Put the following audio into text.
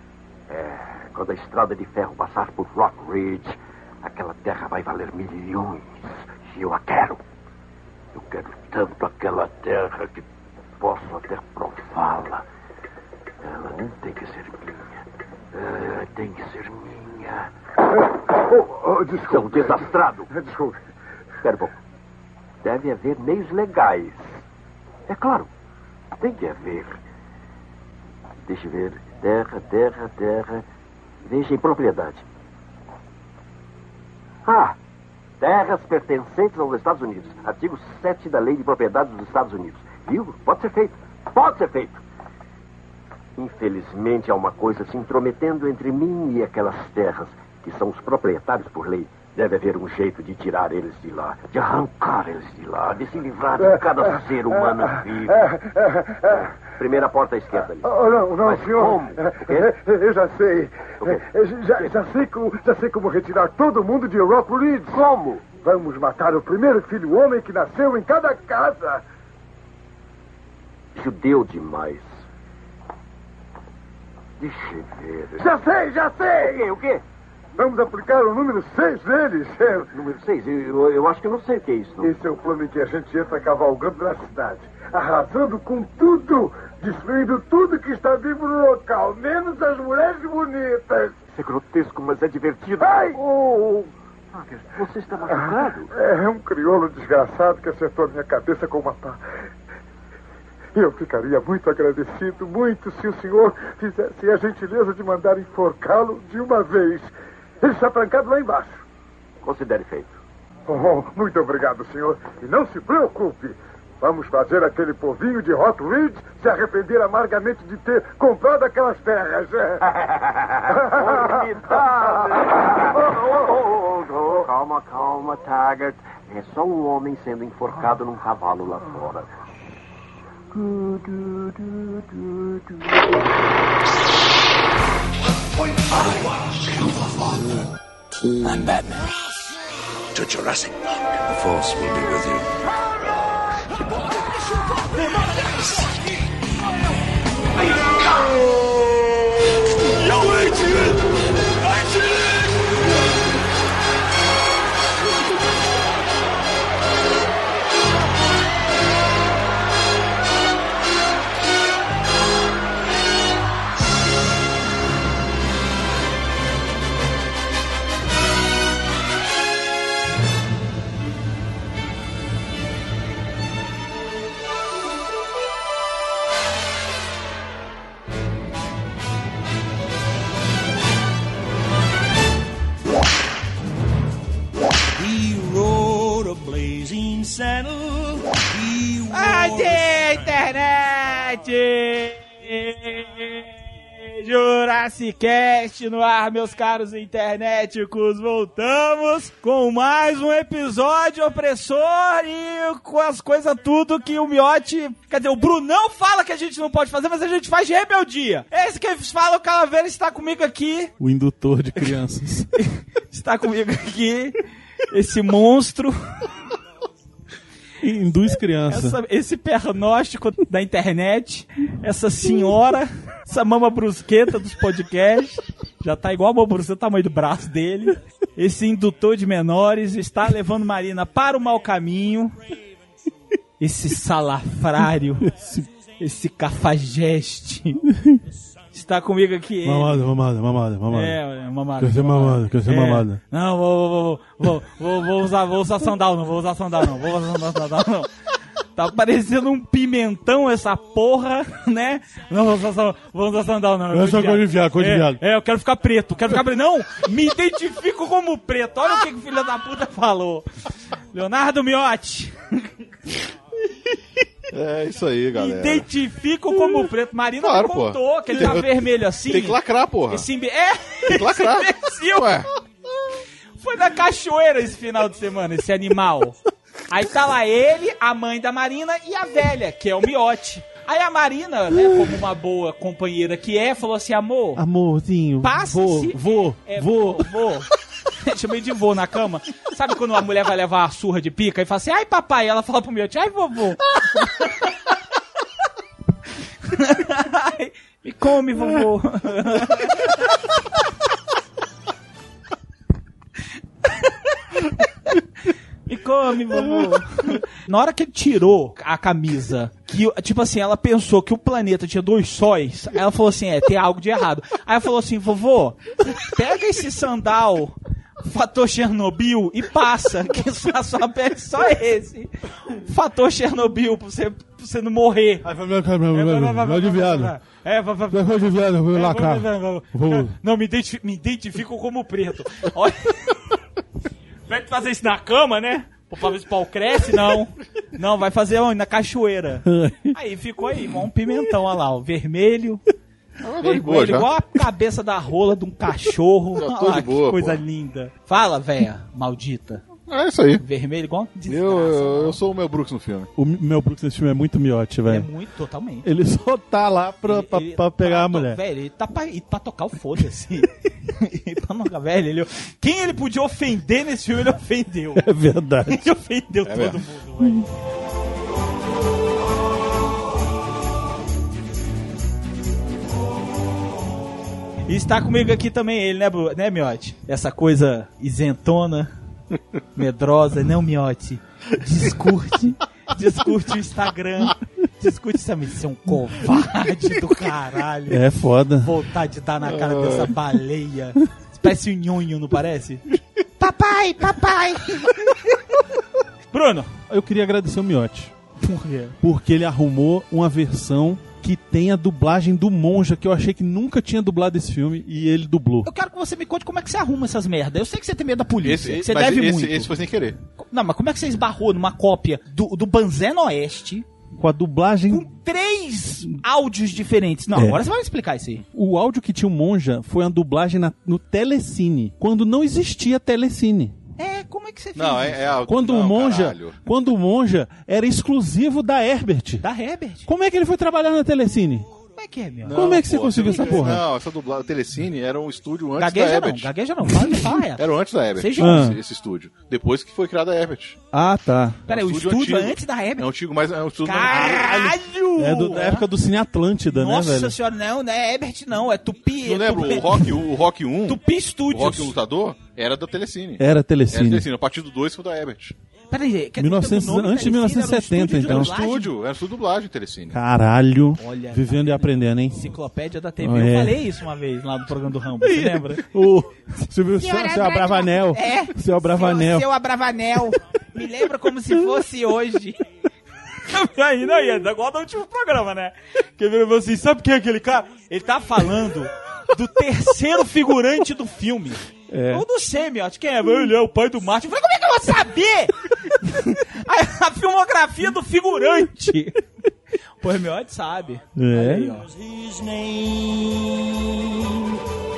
É, quando a estrada de ferro passar por Rock Ridge, aquela terra vai valer milhões. E eu a quero. Eu quero tanto aquela terra que posso até prová-la. Ela tem que ser minha. É, tem que ser minha. Oh, oh, Seu desculpe. desastrado. É, Desculpe. Espera um pouco. Deve haver meios legais. É claro. Tem que haver. Deixa eu ver. Terra, terra, terra. Veja em propriedade. Ah! Terras pertencentes aos Estados Unidos. Artigo 7 da Lei de Propriedade dos Estados Unidos. Viu? Pode ser feito. Pode ser feito. Infelizmente, há uma coisa se intrometendo entre mim e aquelas terras, que são os proprietários por lei. Deve haver um jeito de tirar eles de lá, de arrancar eles de lá, de se livrar de cada ser humano vivo. Primeira porta à esquerda ali. Oh, não, não, Mas senhor. como? O? Eu já sei. O Já, já, sei como, já sei como retirar todo mundo de Rock Ridge. Como? Vamos matar o primeiro filho homem que nasceu em cada casa. Judeu demais. Deixa eu ver. Já sei, já O sei. quê? O quê? Vamos aplicar o número 6 neles. É, Número 6? Eu, eu, acho que eu não sei o que é isso. Não. Esse é o plano em que a gente entra cavalgando na cidade, arrasando com tudo, destruindo tudo que está vivo no local, menos as mulheres bonitas. Isso é grotesco, mas é divertido. Ai! Oh, Parker, você está machucado? É um crioulo desgraçado que acertou a minha cabeça com uma pá. Eu ficaria muito agradecido, muito, se o senhor fizesse a gentileza de mandar enforcá-lo de uma vez. Ele está trancado lá embaixo. Considere feito. Oh, muito obrigado, senhor. E não se preocupe. Vamos fazer aquele povinho de Hot Ridge se arrepender amargamente de ter comprado aquelas terras. Oh, oh, oh, calma, calma, Taggart. É só um homem sendo enforcado num cavalo lá fora. I'm Batman. To Jurassic Park. The Force will be with you. Jurassic Cast no ar, meus caros internéticos. Voltamos com mais um episódio opressor e com as coisas tudo que o Miote. Quer dizer, o Brunão fala que a gente não pode fazer, mas a gente faz de rebeldia. Esse que fala, o Calaveira está comigo aqui. O indutor de crianças. Está comigo aqui. Esse monstro. Induz criança. Essa- esse pernóstico da internet, essa senhora, essa mama brusqueta dos podcasts, já tá igual a mama brusqueta, o tamanho do braço dele. Esse indutor de menores está levando Marina para o mau caminho. Esse salafrário, esse cafajeste, está comigo aqui. Mamada, mamada, mamada, mamada. É, mamada. Quer ser mamada, quer ser É. mamada. Não, vou, vou, vou, vou, vou usar, vou usar sandal, não vou usar sandal, não. Vou usar sandal, não. Tá parecendo um pimentão essa porra, né? Não, vou usar vou usar sandal, não. Eu sou cor de viado, cor de é, viado. É, eu quero ficar preto, quero ficar preto. Não, me identifico como preto. Olha o que que o filho da puta falou. Leonardo Miotti, É isso aí, galera. identifico como preto. Marina Claro, contou que ele tá Eu- vermelho assim. Tem que lacrar, porra. Esse imbe... É, Tem que lacrar. esse imbecil. Ué, Foi na cachoeira esse final de semana, esse animal. Aí tá lá ele, a mãe da Marina e a velha, que é o Miote. Aí a Marina, né, como uma boa companheira que é, falou assim: amor, Amorzinho. Passe Vou, vou, é, vou. vou. Chamei de vô na cama. Sabe quando a mulher vai levar a surra de pica e fala assim: ai papai, ela fala pro Miote: ai vovô. Me come, vovô. Me come, vovô. Na hora que ele tirou a camisa, que, tipo assim, ela pensou que o planeta tinha dois sóis, aí ela falou assim, é, tem algo de errado. Aí ela falou assim, vovô, pega esse sandal, fator Chernobyl, e passa, que só a sua pele é só esse. Fator Chernobyl, pra você, pra você não morrer. Aí vai, de viado. É, vai, vai, Vai, vai de viado, vou vai. Vou- Não, me identifico como preto. Olha. Vai fazer isso na cama, né? Pra ver se o pau cresce, não. Não, vai fazer onde? Na cachoeira. Aí ficou aí, igual um pimentão, olha lá, o vermelho. Ah, boa Vermelho, já. igual a cabeça da rola de um cachorro. Já tô Olha lá, de boa, que coisa pô. linda. Fala, véia, maldita. É isso aí. Vermelho igual um desgraça. Eu, eu, eu sou o Mel Brooks no filme. O Mel Brooks nesse filme é muito miote, É velho. muito, totalmente. Ele só tá lá pra, pra, Ele- pra pegar a pra to- mulher. Velho, ele tá pra, e pra tocar o foda-se. E pra não- velho, ele, quem ele podia ofender nesse filme, ele ofendeu. É verdade. Ele ofendeu todo mesmo. mundo, velho. E está comigo aqui também ele, né, Bru- né Miote? Essa coisa isentona, medrosa, não, Miote. Discute, discute o Instagram, discute ser um covarde do caralho. É foda. Vontade de dar na cara dessa baleia. Parece um nhonho, não parece? papai, papai! Bruno! Eu queria agradecer o Miote. Por quê? Porque ele arrumou uma versão que tem a dublagem do Monja, que eu achei que nunca tinha dublado esse filme, e ele dublou. Eu quero que você me conte como é que você arruma essas merdas. Eu sei que você tem medo da polícia, Esse, você mas deve esse, muito. esse foi sem querer. Não, mas como é que você esbarrou numa cópia do, do Banzé Oeste Com a dublagem. com três áudios diferentes? Não, É. agora você vai me explicar isso aí. O áudio que tinha o Monja foi uma dublagem na- no Telecine, quando não existia Telecine. É, como é que você fez Não, isso? é, é Quando não, o Monja, caralho. quando o Monja era exclusivo da Herbert. Da Herbert? Como é que ele foi trabalhar na Telecine? Como é que é, meu? Como é que você pô, conseguiu essa não- porra? Não, essa dublada Telecine era um estúdio antes da Gagueja não, Herbert. gagueja não. Fala, fala, é. Era antes da Herbert, Seja Ah. esse, esse estúdio. Depois que foi criada a Herbert. Ah, tá. Peraí, o estúdio estúdio antigo. antes da É Herbert? um antigo, mas é um estúdio... Caralho! É do- da época do Cine Atlântida, Nossa né, velho? senhora, não, não é Herbert não, é Tupi. Não é lembro, Tupi, o Rock, o Rock 1, Tupi o Rock Studios. 1 Lutador, era da Telecine. Era Era Telecine. Telecine. A partir do 2 foi da Herbert. Peraí, quer 1900 dizer que nome antes de Telecine era um 1970, estúdio de então. Era um estúdio, era um estúdio de dublagem Telecine. Caralho. Olha, Vivendo e aprendendo, hein? Enciclopédia da TV. É. Eu falei isso uma vez lá no programa do Rambo, você lembra? O Silvio Senhora seu Abravanel. É. Seu Abravanel. Seu, seu Abravanel. Me lembra como se fosse hoje. Aí, não, ia dar igual no último programa, né? Que ele falou assim, sabe quem é aquele cara? Ele tá falando do terceiro figurante do filme. É. Eu não sei, meu, acho que é, ele é o pai do Martin. Eu falei, como é que eu vou saber? a, a filmografia do figurante. Pô, Hermione sabe. É. aí,